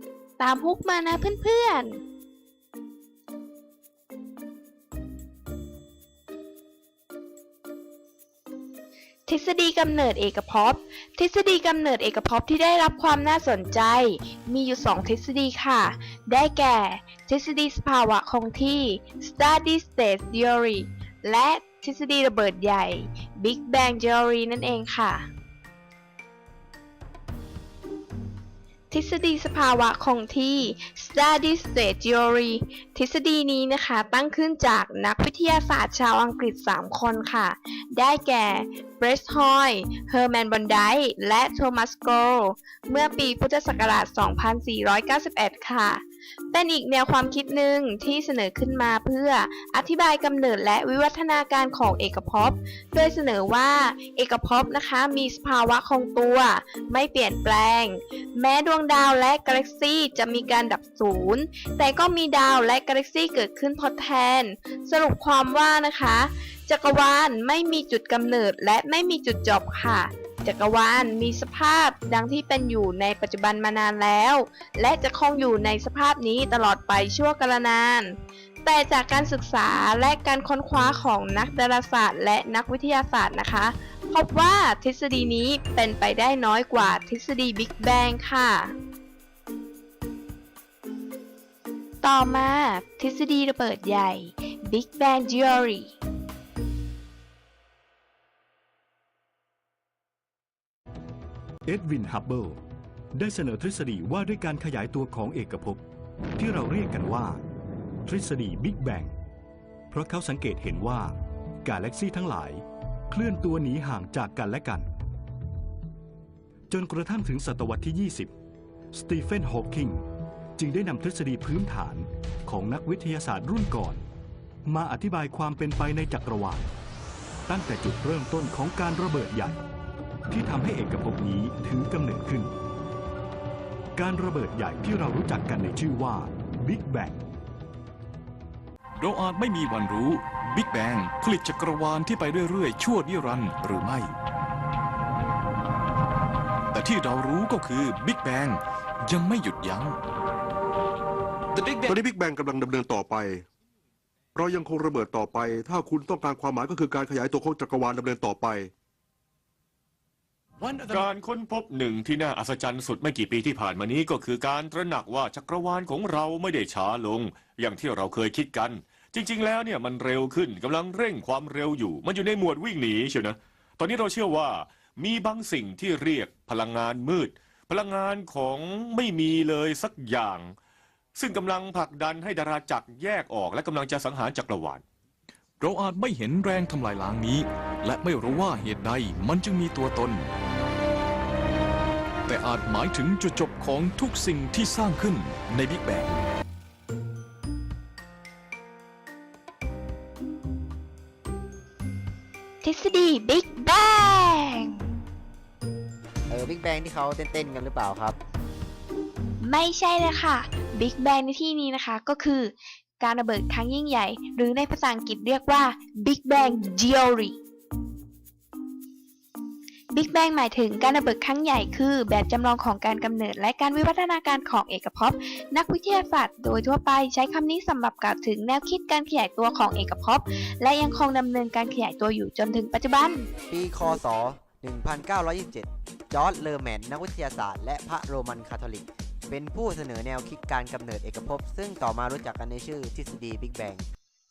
ตามฮูกมานะเพื่อนๆ ทฤษฎีกำเนิดเอกภพ ทฤษฎีกำเนิดเอกภพที่ได้รับความน่าสนใจ มีอยู่ 2 ทฤษฎีค่ะ ได้แก่ ทฤษฎีสภาวะคงที่ Steady State Theory และทฤษฎีระเบิดใหญ่ Big Bang Theory นั่นเองค่ะ ทฤษฎีสภาวะคงที่ Steady State Theory ทฤษฎีนี้นะคะตั้งขึ้นจากนักวิทยาศาสตร์ชาวอังกฤษ 3 คนค่ะ ได้แก่เบรสฮอยเฮอร์แมนบอนไดและโทมัสโกลเมื่อปีพุทธศักราช 2491 ค่ะ เป็นอีกแนวความคิดหนึ่งที่เสนอขึ้นมาเพื่ออธิบายกำเนิดและวิวัฒนาการของเอกภพ โดยเสนอว่าเอกภพนะคะมีสภาวะคงตัว ไม่เปลี่ยนแปลง แม้ดวงดาวและกาแล็กซี่จะมีการดับศูนย์แต่ก็มีดาวและกาแล็กซี่เกิดขึ้นทดแทน สรุปความว่านะคะ จักรวาลไม่มีจุดกำเนิดและไม่มีจุดจบค่ะ จักรวาลมีสภาพดังที่เป็นอยู่ในปัจจุบันมานานแล้ว และจะคงอยู่ในสภาพนี้ตลอดไปชั่วกาลนาน แต่จากการศึกษาและการค้นคว้าของนักดาราศาสตร์ และนักวิทยาศาสตร์นะคะ พบว่าทฤษฎีนี้เป็นไปได้น้อยกว่าทฤษฎีบิ๊กแบงค่ะต่อมาทฤษฎีระเบิดใหญ่ Big Bang Theory เอ็ดวิน ฮับเบิลได้เสนอทฤษฎีว่าด้วยการขยายตัวของเอกภพ ที่เราเรียกกันว่า ทฤษฎีบิ๊กแบงเพราะเขาสังเกตเห็นว่ากาแล็กซี่ทั้งหลาย เคลื่อนตัวหนีห่างจากกันและกัน จนกระทั่งถึงศตวรรษที่ 20 สตีเฟน ฮอว์กิงจึงได้นำทฤษฎีพื้นฐานของนักวิทยาศาสตร์รุ่นก่อน มาอธิบายความเป็นไปในจักรวาลตั้งแต่จุดเริ่มต้นของการระเบิดใหญ่ ที่ทำให้เอกภพนี้ถือกำเนิดขึ้น การระเบิดใหญ่ที่เรารู้จักกันในชื่อว่า Big Bang เราอาจไม่มีวันรู้บิ๊กแบงผลิตจักรวาลที่ไปเรื่อยๆ ชั่วนิรันดร์หรือไม่ แต่ที่เรารู้ก็คือบิ๊กแบงยังไม่หยุดยัง้งตอนนี้บิ๊กแบงกำลังดำเนินต่อไป เรายังคงระเบิดต่อไป ถ้าคุณต้องการความหมายก็คือการขยายตัวของจักรวาลดำเนินต่อไป การค้นพบหนึ่งที่น่าอัศจรรย์สุดไม่กี่ปีที่ผ่านมานี้ก็คือการตระหนักว่าจักรวาลของเราไม่ได้ช้าลง อย่างที่เราเคยคิดกัน จริง ๆ แล้วเนี่ยมันเร็วขึ้นกำลังเร่งความเร็วอยู่ มันอยู่ในหมวดวิ่งหนีเชียวนะ ตอนนี้เราเชื่อว่ามีบางสิ่งที่เรียกพลังงานมืด พลังงานของไม่มีเลยสักอย่าง ซึ่งกำลังผลักดันให้ดาราจักรแยกออก และกำลังจะสังหารจักรวาล เราอาจไม่เห็นแรงทำลายล้างนี้ และไม่รู้ว่าเหตุใดมันจึงมีตัวตน แต่อาจหมายถึงจุดจบของทุกสิ่งที่สร้างขึ้นในบิ๊กแบงทฤษฎี Big Bang เออบิ๊กแบงที่เขาเต้นๆกันหรือเปล่าครับ ไม่ใช่เลยค่ะ Big Bang ในที่นี้นะคะก็คือ การระเบิดครั้งยิ่งใหญ่ หรือในภาษาอังกฤษเรียกว่า Big Bang Theory Big Bang หมายถึงการระเบิดครั้งใหญ่คือแบบจำลองของการกำเนิดและการวิวัฒนาการของเอกภพ นักวิทยาศาสตร์โดยทั่วไปใช้คำนี้สำหรับกล่าวถึงแนวคิดการขยายตัวของเอกภพ และยังคงดำเนินการขยายตัวอยู่จนถึงปัจจุบัน ปีคศ 1927 จอร์จ เลอร์แมน นักวิทยาศาสตร์และพระโรมันคาทอลิก เป็นผู้เสนอแนวคิดการกำเนิดเอกภพ ซึ่งต่อมารู้จักกันในชื่อทฤษฎีบิ๊กแบง